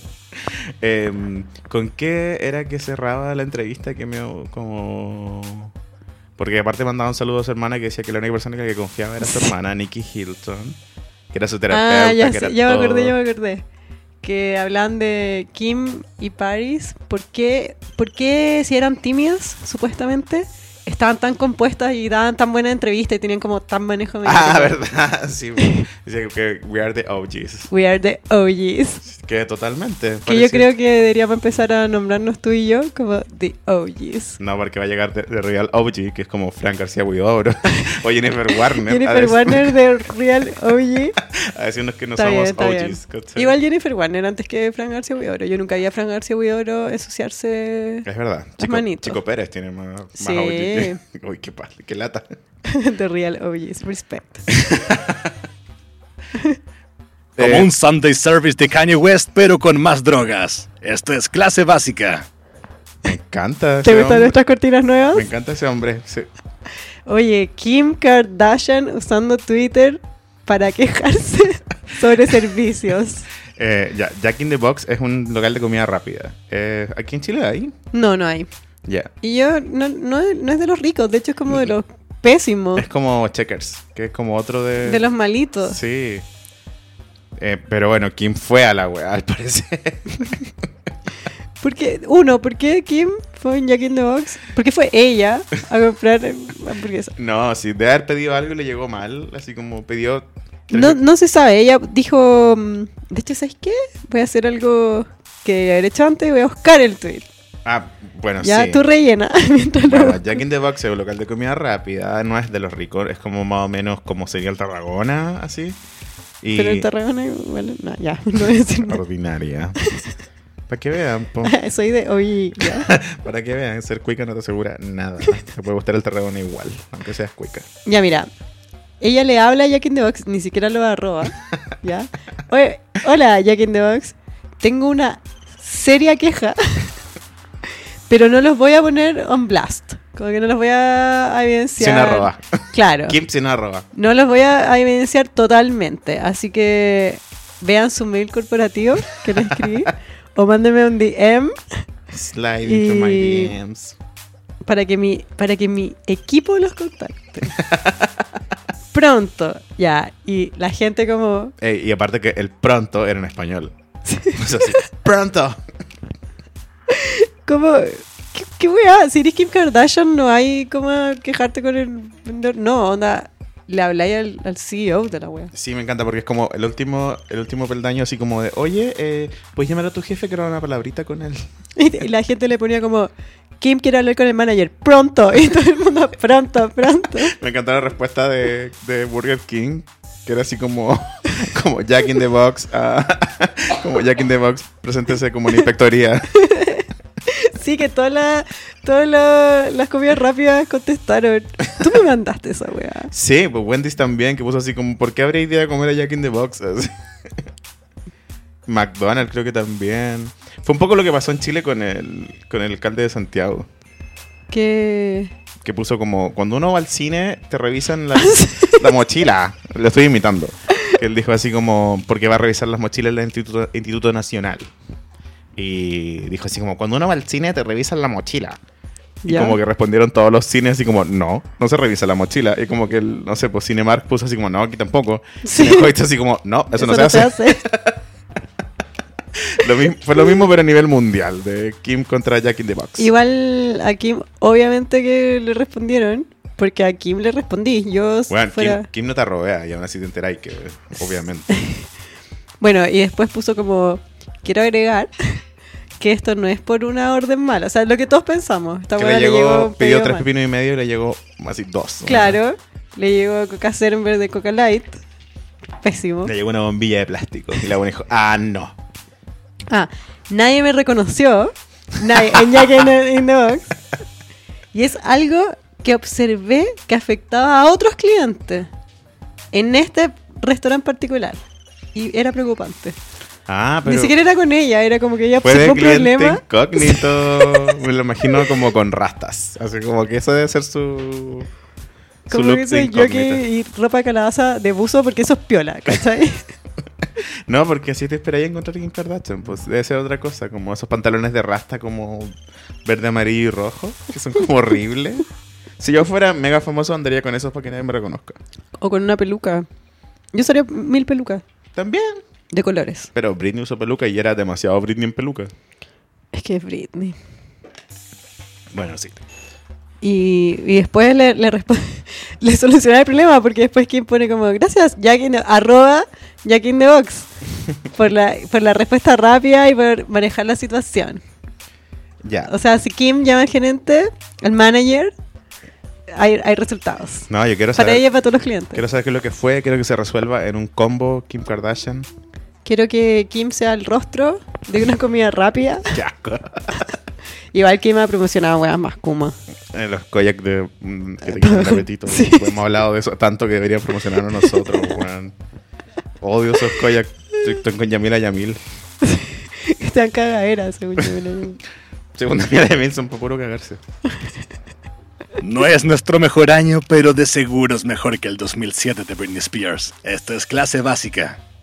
Eh, ¿Con qué era que cerraba la entrevista que me... como... Porque aparte mandaba un saludo a su hermana que decía que la única persona en la que confiaba era su hermana, Nikki Hilton. Que era su terapeuta, ah, ya, que sé, era ya me todo. acordé, ya me acordé. Que hablan de Kim y Paris. ¿Por qué, por qué si eran tímidas, supuestamente, estaban tan compuestas y daban tan buena entrevista y tenían como tan manejo de Ah, verdad, sí. Decía que we are the OGs. We are the OGs. Que totalmente. Que yo creo que deberíamos empezar a nombrarnos tú y yo como The OGs. No, porque va a llegar de, de Real OG, que es como Frank García Huidobro o Jennifer Warner. a Jennifer decir- Warner de Real OG. A decirnos que no Está bien, somos está bien. OGs. ¿cachai? Igual Jennifer Warner antes que Fran García Huidobro. Yo nunca vi a Fran García Huidobro ensuciarse Es verdad. Chico, manitos. Chico Pérez tiene más, más Sí. OG. que- Uy, qué, pal- qué lata. de Real OGs. Respect. Eh, Como un Sunday Service de Kanye West, pero con más drogas. Esto es clase básica. Me encanta. ¿Te ese gustan hombre. nuestras cortinas nuevas? um, Me encanta ese hombre. sí. Oye, Kim Kardashian usando Twitter para quejarse sobre servicios. Eh, ya, Jack in the Box es un local de comida rápida. Eh, ¿Aquí en Chile hay? No, no hay. Ya. Y yo, no, no, no es de los ricos, de hecho es como de los pésimos, Es como Checkers, que es como otro de. de los malitos. Sí. Eh, pero bueno, Kim fue a la weá, al parecer. Porque, uno, ¿por qué Kim fue en Jack in the Box? ¿Por qué fue ella a comprar hamburguesa? No, sí, de haber pedido algo y le llegó mal. Así como pidió. tres- No, no se sabe, ella dijo, mm, de hecho, ¿sabes qué? Voy a hacer algo que haber hecho antes, voy a buscar el tweet. Ah, bueno, Ya, sí. tú rellena mientras lo Bueno, busco. Jack in the Box es un local de comida rápida, no es de los ricos, es como más o menos como sería el Tarragona, así. Y Pero el Tarragona, bueno, no, ya, no voy a decir nada. ordinaria. Para que vean, po. Soy de hoy, ya. para que vean, ser cuica no te asegura nada. Te puede gustar el Tarragona igual, aunque seas cuica. Ya, mira. Ella le habla a Jack in the Box, ni siquiera lo arroba, ¿ya? Oye, hola, Jack in the Box. Tengo una seria queja, pero no los voy a poner on blast. Como que no los voy a evidenciar. Sin arroba. Claro. Kim sin arroba. No los voy a evidenciar totalmente, así que vean su mail corporativo que le escribí o mándenme un DM Slide into my Y- DMs. para que mi, para que mi equipo los contacte. Pronto, ya. Y la gente como, Ey, y aparte que el pronto era en español. O sea, sí, pronto. como, ¿qué, qué weá? Si eres Kim Kardashian no hay como quejarte con el vendedor. No, onda, le habláis al, al CEO de la weá. Sí, me encanta porque es como el último, el último peldaño así como de, oye, eh, ¿puedes llamar a tu jefe que era una palabrita con él? Y la gente le ponía como, Kim quiere hablar con el manager, pronto. Y todo el mundo, pronto, pronto. Me encantó la respuesta de, de Burger King, que era así como, como Jack in the Box, ah, como Jack in the Box, preséntese como una inspectoría. Sí, que todas las todas la- las comidas rápidas contestaron. Tú me mandaste esa weá. Sí, pues Wendy's también, que puso así como, ¿por qué habría idea de comer a Jack in the Box? Así. McDonald's creo que también. Fue un poco lo que pasó en Chile con el, con el alcalde de Santiago, Que. que puso como, cuando uno va al cine, te revisan las- la mochila. Lo estoy imitando. Que él dijo así como, porque va a revisar las mochilas del Instituto, Instituto Nacional. Y dijo así como, cuando uno va al cine, te revisan la mochila. Y ya. como que respondieron todos los cines así como, no, no se revisa la mochila. Y como que, el, no sé, pues Cinemark puso así como, no, aquí tampoco. Sí. Cinehoist así como, no, eso, no, se hace. Lo mi- fue lo mismo pero a nivel mundial, de Kim contra Jack in the Box. Igual a Kim, obviamente que le respondieron. Porque a Kim le respondí. Yo si Bueno, fuera. Kim, Kim no te arrobea y aún así te enteráis que, obviamente. Bueno, y después puso como. Quiero agregar que esto no es por una orden mala. O sea, lo que todos pensamos. Esta Que weá le llegó, pidió pedido tres mal. pepinos y medio y le llegó así dos. Claro. Le llegó Coca Cero en vez de Coca Light. Pésimo. Le llegó una bombilla de plástico. Y la buena dijo, ah, no. Ah, nadie me reconoció. Nadie, en Jack in the- in the Box. Y es algo que observé que afectaba a otros clientes. En este restaurante particular. Y era preocupante. Ah, pero Ni siquiera era con ella, era como que ella fue de observó un cliente problema. incógnito. Me lo imagino como con rastas. Así como que eso debe ser su... su Como look que de soy yo incógnito. que y ropa de calabaza de buzo porque eso es piola, ¿cachai? No, porque si te esperáis encontrar Kim Kardashian, pues debe ser otra cosa, como esos pantalones de rasta como verde, amarillo y rojo, que son como horribles. Si yo fuera mega famoso andaría con esos para que nadie me reconozca. o con una peluca. Yo usaría mil pelucas También. de colores. Pero Britney usó peluca y era demasiado Britney en peluca. Es que es Britney. Bueno, sí. Y, y después le, le, respo- le soluciona el problema, porque después Kim pone como, gracias, Jack in the- arroba Jack in the Box, por la, por la respuesta rápida y por manejar la situación. Ya. O sea, si Kim llama al gerente, al manager, hay, hay resultados. No, yo quiero para saber, ella y para todos los clientes. quiero Quiero, saber qué es lo que fue, quiero que se resuelva en un combo Kim Kardashian. que Kim sea el rostro de una comida rápida. Qué asco. Igual Kim ha promocionado weas más Kuma. En los koyak de, mm, que te quitan el apetito. Sí. pues, Hemos hablado de eso tanto que deberían promocionarnos nosotros, weón. Odio esos koyak. Estoy- Estoy con Yamila Yamil. Están cagaderas, según yo. Segunda Yamila Yamil son para puro cagarse. No es nuestro mejor año, pero de seguro es mejor que el 2007 de Britney Spears. Esto es clase básica.